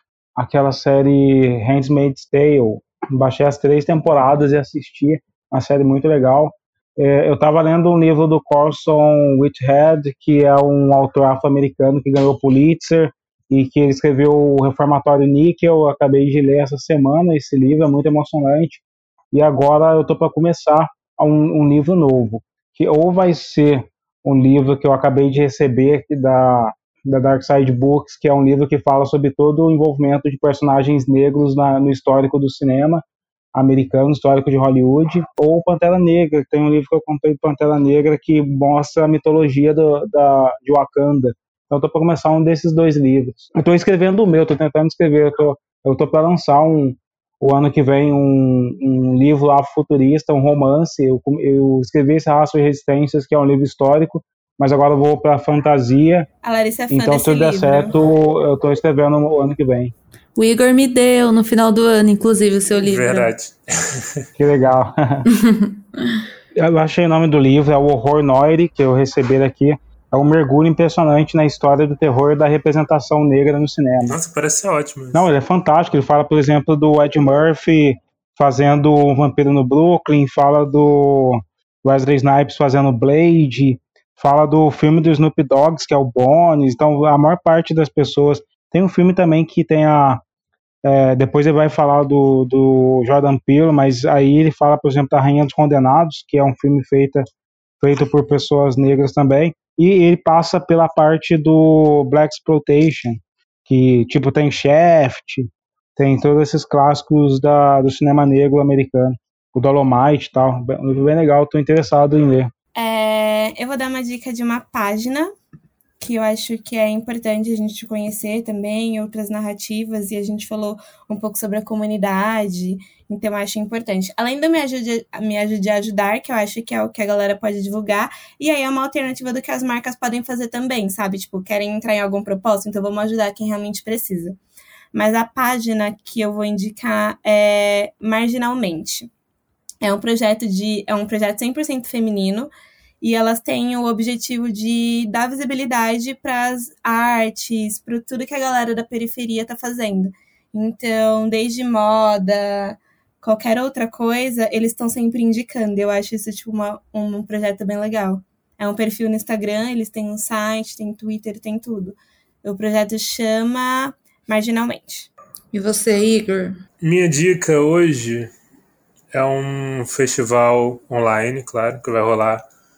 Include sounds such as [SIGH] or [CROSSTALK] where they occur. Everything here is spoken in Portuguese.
aquela série Handmaid's Tale. Baixei as três temporadas e assisti. Uma série muito legal. É, eu estava lendo um livro do Corson Whitehead, que é um autor afro-americano que ganhou Pulitzer e que ele escreveu o Reformatório Níquel. Acabei de ler essa semana esse livro, é muito emocionante. E agora eu estou para começar um, um, livro novo, que ou vai ser um livro que eu acabei de receber da, da Dark Side Books, que é um livro que fala sobre todo o envolvimento de personagens negros na, no histórico do cinema, americano, histórico de Hollywood, ou Pantera Negra, tem um livro que eu comprei, Pantera Negra, que mostra a mitologia do, da, de Wakanda. Então, estou para começar um desses dois livros. Estou escrevendo o meu, estou tentando escrever, eu estou para lançar um, o ano que vem um, um livro futurista, um romance. Eu, eu escrevi esse Raço e Resistências, que é um livro histórico, mas agora eu vou para fantasia. A Larissa é fã então, se tudo der certo, eu estou escrevendo o ano que vem. O Igor me deu no final do ano, inclusive, o seu livro. Verdade. [LAUGHS] que legal. [LAUGHS] eu achei o nome do livro, é o Horror Noire, que eu recebi aqui. É um mergulho impressionante na história do terror e da representação negra no cinema. Nossa, parece ótimo. Não, ele é fantástico. Ele fala, por exemplo, do Ed Murphy fazendo um vampiro no Brooklyn, fala do Wesley Snipes fazendo Blade, fala do filme do Snoop Dogg, que é o Bones. Então, a maior parte das pessoas. Tem um filme também que tem a é, depois ele vai falar do, do Jordan Peele, mas aí ele fala, por exemplo, da Rainha dos Condenados, que é um filme feito, feito por pessoas negras também, e ele passa pela parte do Black Exploitation, que tipo tem Shaft, tem todos esses clássicos da, do cinema negro americano, o Dolomite e tal, um livro bem legal, estou interessado em ler. É, eu vou dar uma dica de uma página que eu acho que é importante a gente conhecer também, outras narrativas, e a gente falou um pouco sobre a comunidade, então eu acho importante. Além do Me Ajude, Me Ajude a Ajudar, que eu acho que é o que a galera pode divulgar, e aí é uma alternativa do que as marcas podem fazer também, sabe? Tipo, querem entrar em algum propósito, então vamos ajudar quem realmente precisa. Mas a página que eu vou indicar é Marginalmente. É um projeto de é um projeto 100% feminino e elas têm o objetivo de dar visibilidade para as artes, para tudo que a galera da periferia está fazendo. Então, desde moda, qualquer outra coisa, eles estão sempre indicando. Eu acho isso, tipo, uma, um projeto bem legal. É um perfil no Instagram, eles têm um site, tem Twitter, tem tudo. O projeto chama Marginalmente. E você, Igor? Minha dica hoje é um festival online, claro, que vai rolar